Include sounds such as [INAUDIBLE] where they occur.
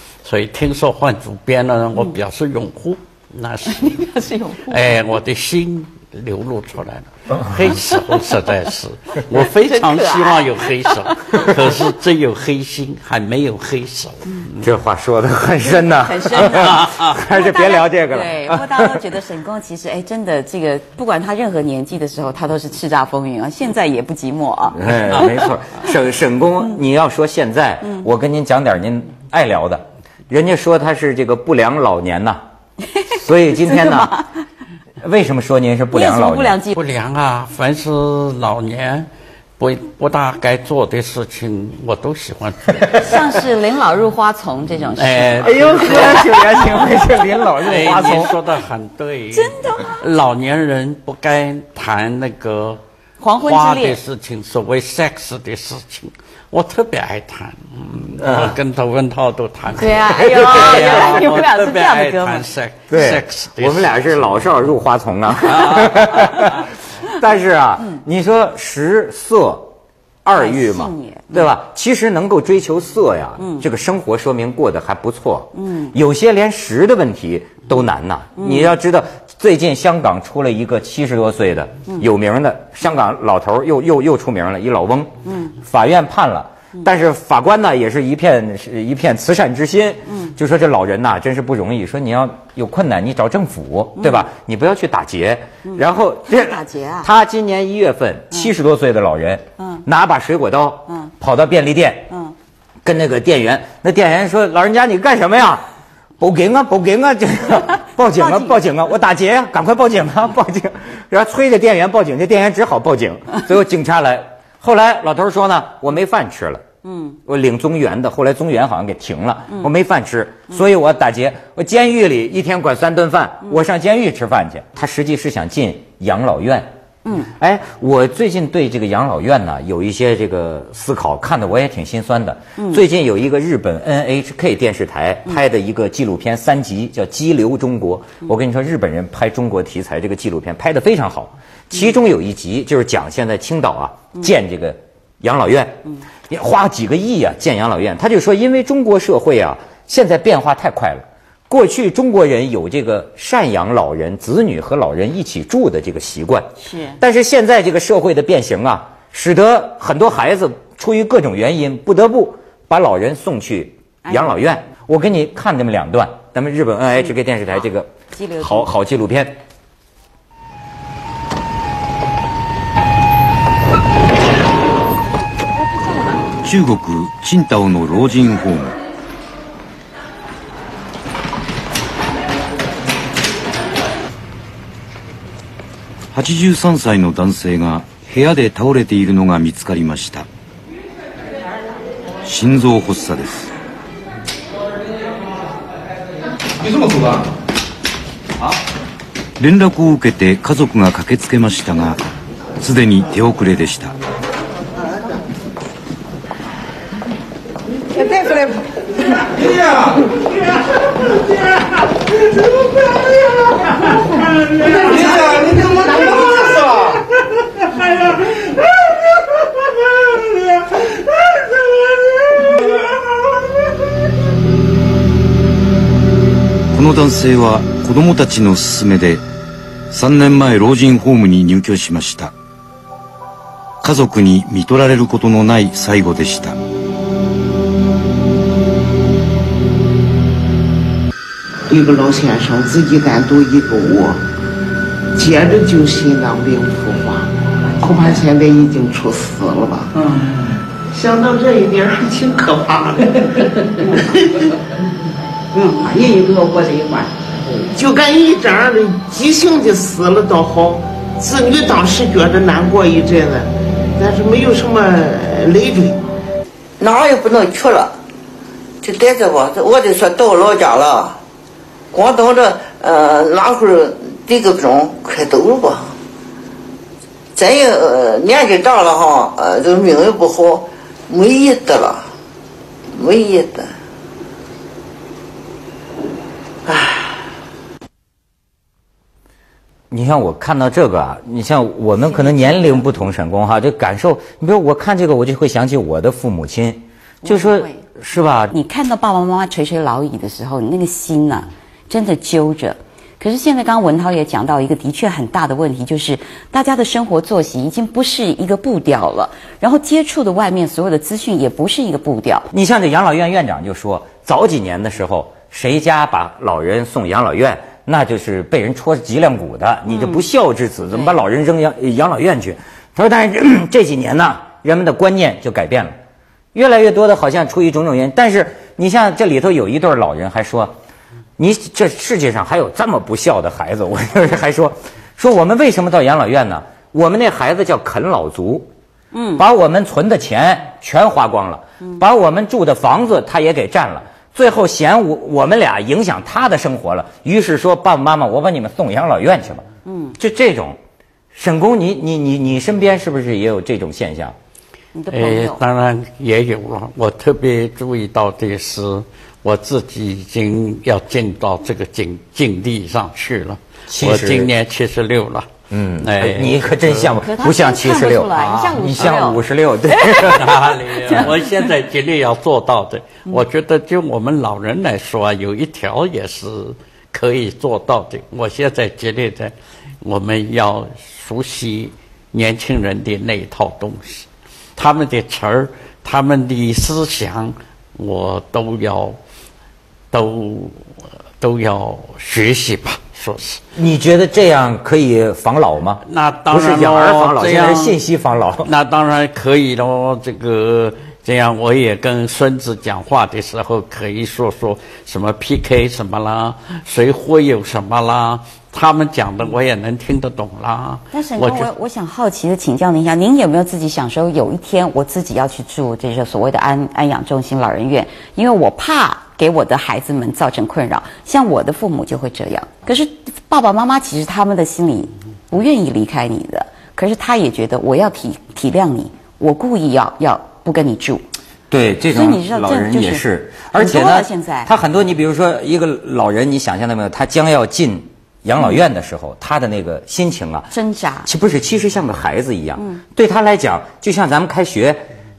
所以听说换主编了，我表示拥护，那是 [LAUGHS] 你表示拥护。哎，我的心。流露出来了，黑手 [LAUGHS] 实在是，我非常希望有黑手，可是只有黑心，还没有黑手。[LAUGHS] 这话说的很深呐，很深啊，[LAUGHS] 还是别聊这个了。对，不过大家都觉得沈公其实，哎，真的这个，不管他任何年纪的时候，他都是叱咤风云啊，现在也不寂寞啊。哎，没错，沈沈公，你要说现在，我跟您讲点您爱聊的，人家说他是这个不良老年呐，所以今天呢。为什么说您是不良老年？不良啊！凡是老年不不大该做的事情，我都喜欢做。像是临老入花丛这种事。哎，[LAUGHS] 哎呦，挺年轻，会是临老入花丛。说的很对。真的吗？老年人不该谈那个黄昏之恋的事情，所谓 sex 的事情。我特别爱谈，嗯，我跟窦文涛都谈。对呀，[LAUGHS] 哎呀，你们俩是这样的哥们。对，我们俩是老少入花丛啊。[LAUGHS] [LAUGHS] 但是啊，你说食色二欲嘛，对吧？其实能够追求色呀，这个生活说明过得还不错。嗯，有些连食的问题都难呐。你要知道，最近香港出了一个七十多岁的有名的香港老头，又又又出名了，一老翁。嗯，法院判了。但是法官呢，也是一片是一片慈善之心，就说这老人呐，真是不容易。说你要有困难，你找政府，对吧？你不要去打劫。然后打劫啊！他今年一月份，七十多岁的老人，拿把水果刀，跑到便利店，跟那个店员，那店员说：“老人家，你干什么呀？报警啊！报警啊！这报警啊！报警啊！我打劫呀！[LAUGHS] 赶快报警啊！[LAUGHS] 报警！”然后催着店员报警，这店员只好报警。最后警察来。后来老头说呢，我没饭吃了。嗯，我领中原的，后来中原好像给停了。我没饭吃，所以我打劫。我监狱里一天管三顿饭，我上监狱吃饭去。他实际是想进养老院。嗯，哎，我最近对这个养老院呢有一些这个思考，看的我也挺心酸的。最近有一个日本 NHK 电视台拍的一个纪录片三集，叫《激流中国》。我跟你说，日本人拍中国题材这个纪录片拍的非常好。其中有一集就是讲现在青岛啊建这个养老院，也花几个亿啊建养老院。他就说，因为中国社会啊现在变化太快了，过去中国人有这个赡养老人、子女和老人一起住的这个习惯，是。但是现在这个社会的变形啊，使得很多孩子出于各种原因不得不把老人送去养老院。我给你看那么两段，咱们日本 NHK 电视台这个好好纪录片。中国青岛的老人房。83歳の男性が部屋で倒れているのが見つかりました。心臓発作です。連絡を受けて家族が駆けつけましたがすでに手遅れでした [LAUGHS] この男性は子供たちの勧めで3年前老人ホームに入居しました家族に見取られることのない最後でした一个老先生自己单独一个窝，接着就心脏病复发，恐怕现在已经出事了吧？嗯，想到这一点还挺可怕的。[LAUGHS] 嗯，人一个过这一关，就感觉这样的急性的死了倒好，子女当时觉得难过一阵子，但是没有什么累赘，哪也不能去了，就待着吧。我就说到老家了，光等着呃哪会儿这个钟快走了吧。咱也年纪大了哈，呃，这命也不好，没意思了，没意思。你像我看到这个啊，你像我们可能年龄不同，沈工哈，这感受，你比如我看这个，我就会想起我的父母亲，就说是吧？你看到爸爸妈妈垂垂老矣的时候，你那个心呐，真的揪着。可是现在，刚刚文涛也讲到一个的确很大的问题，就是大家的生活作息已经不是一个步调了，然后接触的外面所有的资讯也不是一个步调。你像这养老院院长就说，早几年的时候，谁家把老人送养老院？那就是被人戳脊梁骨的，你这不孝之子，怎么把老人扔养养老院去？他说：“但是这几年呢，人们的观念就改变了，越来越多的好像出于种种原因。但是你像这里头有一对老人还说，你这世界上还有这么不孝的孩子？[LAUGHS] 我就是还说，说我们为什么到养老院呢？我们那孩子叫啃老族，嗯，把我们存的钱全花光了，把我们住的房子他也给占了。”最后嫌我我们俩影响他的生活了，于是说爸爸妈妈，我把你们送养老院去吧。嗯，就这种，沈工，你你你你身边是不是也有这种现象？你的朋友？当然也有了。我特别注意到的是，我自己已经要进到这个境境地上去了。我今年七十六了。嗯，哎，你可真像不像七十六啊？你像五十六，对。[LAUGHS] 哪里？[LAUGHS] 我现在尽力要做到的。我觉得就我们老人来说啊，有一条也是可以做到的。我现在尽力的，我们要熟悉年轻人的那一套东西，他们的词儿，他们的思想，我都要都都要学习吧。说是，你觉得这样可以防老吗？那当然不是养儿防老，现在信息防老。那当然可以喽。这个这样，我也跟孙子讲话的时候，可以说说什么 PK 什么啦，谁忽悠什么啦，他们讲的我也能听得懂啦。但是我我想好奇的请教您一下，您有没有自己想说，有一天我自己要去住这些所谓的安安养中心、老人院，因为我怕。给我的孩子们造成困扰，像我的父母就会这样。可是爸爸妈妈其实他们的心里不愿意离开你的，可是他也觉得我要体体谅你，我故意要要不跟你住。对，这种老人也是，而且呢，他很多，你比如说一个老人，你想象到没有？他将要进养老院的时候，他的那个心情啊，挣扎，其不是，其实像个孩子一样。对他来讲，就像咱们开学，